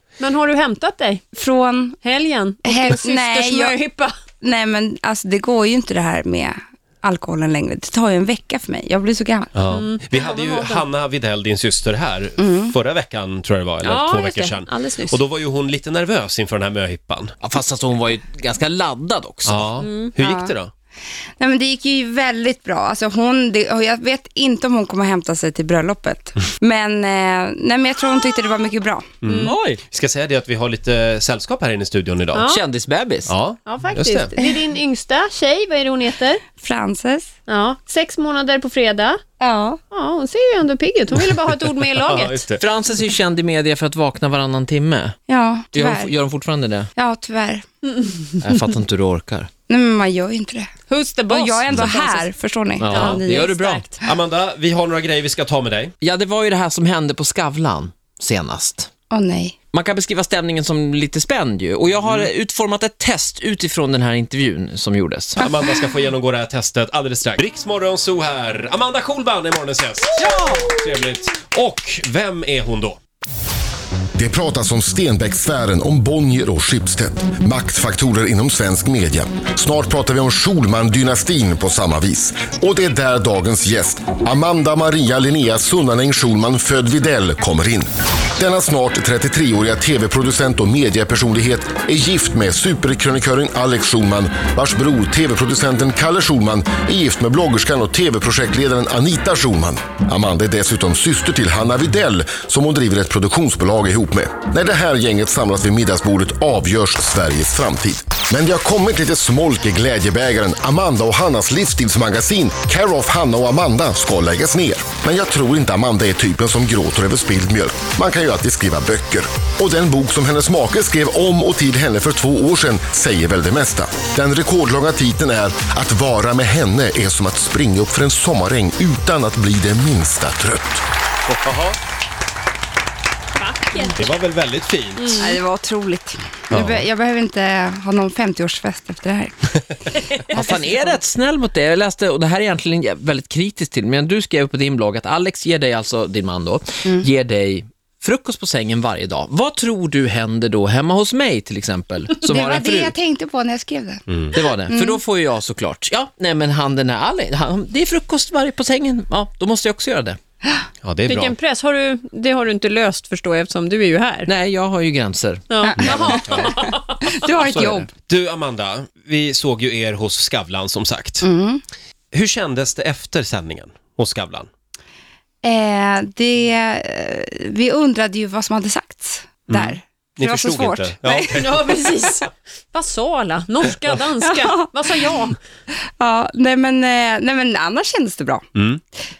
Men har du hämtat dig? Från... Helgen? Och Hel- din systers nej, jag- smörhippa? Nej, men alltså, det går ju inte det här med alkoholen längre. Det tar ju en vecka för mig. Jag blir så gammal. Ja. Mm. Vi hade ju Hanna Videll, din syster, här förra veckan tror jag det var, eller Ja, två just veckor det. sedan. Alldeles nyss. Och då var ju hon lite nervös inför den här möhippan. Ja, fast alltså hon var ju ganska laddad också. Ja. Mm. Hur gick det då? Nej, men det gick ju väldigt bra. Alltså, hon, det, och jag vet inte om hon kommer hämta sig till bröllopet. Mm. Men, eh, nej, men jag tror hon tyckte det var mycket bra. Oj! Vi Mm. ska säga det att vi har lite sällskap här inne i studion idag. Mm. Ja. Kändisbebis. Ja, Ja, just faktiskt. Det. är din yngsta tjej, vad är det hon heter? Frances? Ja, sex månader på fredag. Ja. Ja, hon ser ju ändå pigg ut. Hon ville bara ha ett ord med i Ja, laget. just det. Frances är ju känd i media för att vakna varannan timme. Ja, Gör hon, tyvärr. gör hon fortfarande det? Ja, tyvärr. Jag fattar inte hur du orkar. Nej, men man gör ju inte det. Who's the Och jag är ändå sa Frances. här, förstår ni? Ja, Ni- det gör du bra. starkt. Amanda, vi har några grejer vi ska ta med dig. Ja, det var ju det här som hände på Skavlan senast. Åh nej. Man kan beskriva stämningen som lite spänd ju. Och jag har utformat ett test utifrån den här intervjun som gjordes. Amanda ska få genomgå det här testet alldeles strax. Riksmorgon så här. Amanda Schulman är morgonens gäst. Ja! Trevligt. Och vem är hon då? Det pratas om Stenbecksfären, om Bonnier och Schibsted. Maktfaktorer inom svensk media. Snart pratar vi om Schulman-dynastin på samma vis. Och det är där dagens gäst, Amanda Maria Linnea Sunnaning Schulman född Widell, kommer in. Denna snart 33-åriga tv-producent och mediepersonlighet är gift med superkrönikören Alex Schulman, vars bror tv-producenten Kalle Schulman är gift med bloggerskan och tv-projektledaren Anita Schulman. Amanda är dessutom syster till Hanna Widell som hon driver ett produktionsbolag ihop med. När det här gänget samlas vid middagsbordet avgörs Sveriges framtid. Men det har kommit lite smolk i glädjebägaren. Amanda och Hannas livsstilsmagasin Care of Hanna och Amanda ska läggas ner. Men jag tror inte Amanda är typen som gråter över spilld mjölk. Man kan ju alltid skriva böcker. Och den bok som hennes make skrev om och till henne för två år sedan säger väl det mesta. Den rekordlånga titeln är Att vara med henne är som att springa upp för en sommaräng utan att bli det minsta trött. Det var väl väldigt fint. Nej, det var otroligt. Jag, Mm. be- jag behöver inte ha någon 50-årsfest efter det här. Fast han är rätt snäll mot det. Jag läste, och det här är egentligen väldigt kritiskt till, men du skrev på din blogg att Alex ger dig, alltså din man då, Mm. ger dig frukost på sängen varje dag. Vad tror du händer då hemma hos mig till exempel, som det har var en det Mm. fru? jag tänkte på när jag skrev det. Det var det. För då får ju jag såklart, ja, nej men han den här Alex, han, det är frukost varje på sängen, ja, då måste jag också göra det. Ja, det är bra. Vilken press. Har du, det har du inte löst förstår jag eftersom du är ju här. Nej, jag har ju gränser. Ja. Jaha. Du har ett Så är det. jobb. Du Amanda, vi såg ju er hos Skavlan som sagt. Mm. Hur kändes det efter sändningen hos Skavlan? Eh, det, eh, vi undrade ju vad som hade sagts där. För Ni det var så förstod svårt. inte? Ja, Nej. okej. Ja, precis. Basala, norska, danska. Vad sa jag? Ja, nej, men, eh, nej, men annars kändes det bra.